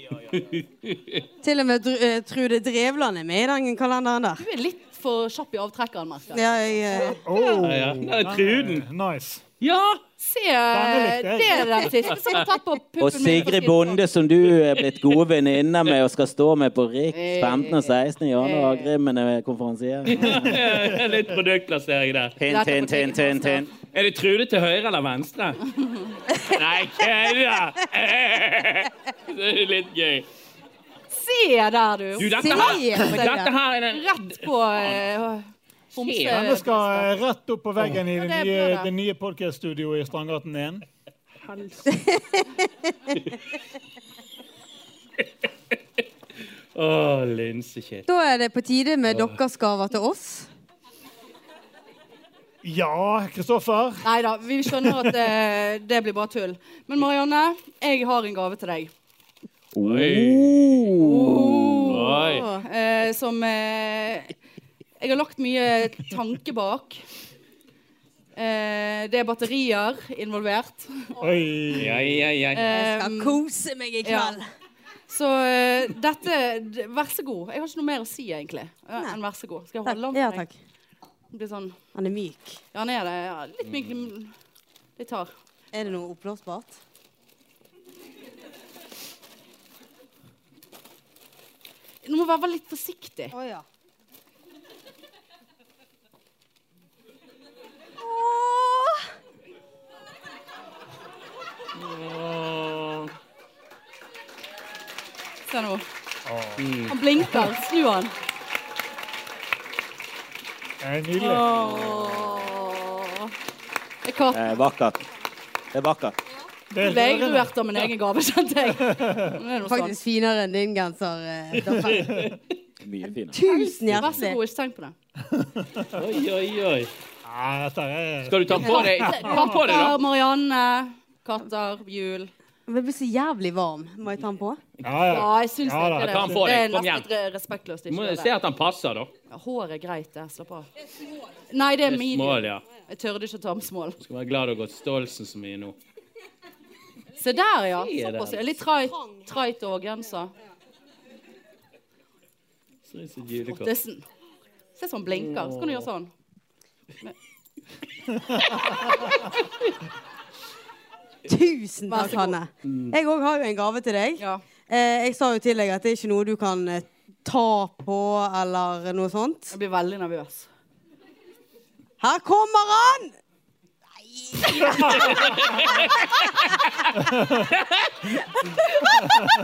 oi. Til og med Dr- eh, Trude Drevland er med i den kalenderen der. Du er litt for kjapp i avtrekkeren, merker jeg. Ja, jeg, eh, Oh, Ja, ja. Nei, Truden. nice. Ja! Se eh, Banne litt, det jeg. er den siste som har tatt på puppen min, for å Og si Sigrid det sånn. Bonde, som du er blitt gode venninner med og skal stå med på RIK 15. og 16. i januar. Grimmene konferansier. Litt produktplassering der. Hint, hint, hint, hint, hint. Er det Trude til høyre eller venstre? Nei, kødda! Det er litt gøy. Se der, du. Du, dette her, Se på dette det. her er den Rett på eh, homse- Denne skal eh, rett opp på veggen i det Ja, det er nye, bra, det. det nye podcaststudioet i Strandgaten 1. Å, linsekjell. Da er det på tide med deres gaver til oss. Ja, Kristoffer. Nei da, vi skjønner at eh, det blir bare tull. Men Marianne, jeg har en gave til deg. Oi. Eh, som eh, Jeg har lagt mye tanke bak. Eh, det er batterier involvert. Oi. Ja, ja, ja. Eh, Skal kose meg i kveld. så eh, dette d- Vær så god. Jeg har ikke noe mer å si, egentlig. eh, enn vær så god. Skal jeg holde den Takk. for Ja, deg? takk. Det Blir sånn, Han er myk. ja, han er det. Ja, litt myk. litt- Litt hard. Er det noe oppblåsbart? Du må være litt forsiktig. Å ja. Se nå. Han blinker. Snu han. Det er nydelig. Åh. Jeg kan Eh, vakkert. Det er vakkert. Det er ble jeg rørende. rørt av min egen gave, kjente jeg. Men det er noe sånn. Faktisk finere enn din genser. eh, Doffer. Mye finere. Tusen Vær så hjertelig. god, ikke tenk på det. Oi, oi, oi. Ja, dette er Skal du ta på deg Ta på deg, Katter, da. Marianne, katter, jul. Jeg blir så jævlig varm. Må jeg ta den på? Ja, Ja, ja. jeg syns Ja da, ikke ta den på det. deg. Det er Kom nesten litt re- respektløst. Du Ikke må gjøre se det. at han passer, da. Håret er greit, det. Slapp av. Nei, det Det er er Smål, medium. ja. Jeg tørde ikke å ta med smål. Skal være glad du har gått Stolsen så mye nå. Se der, ja. Se der. Såpass. ja. Litt trait- trait og genser. Så er det så julekort. Ottesen. Se sånn blinker. Så kan du gjøre sånn. Tusen Vær takk, så god. Hanne. Jeg òg har jo en gave til deg. Ja. Eh, jeg sa jo til deg at det er ikke noe du kan eh, ta på eller noe sånt. Jeg blir veldig nervøs. Her kommer han!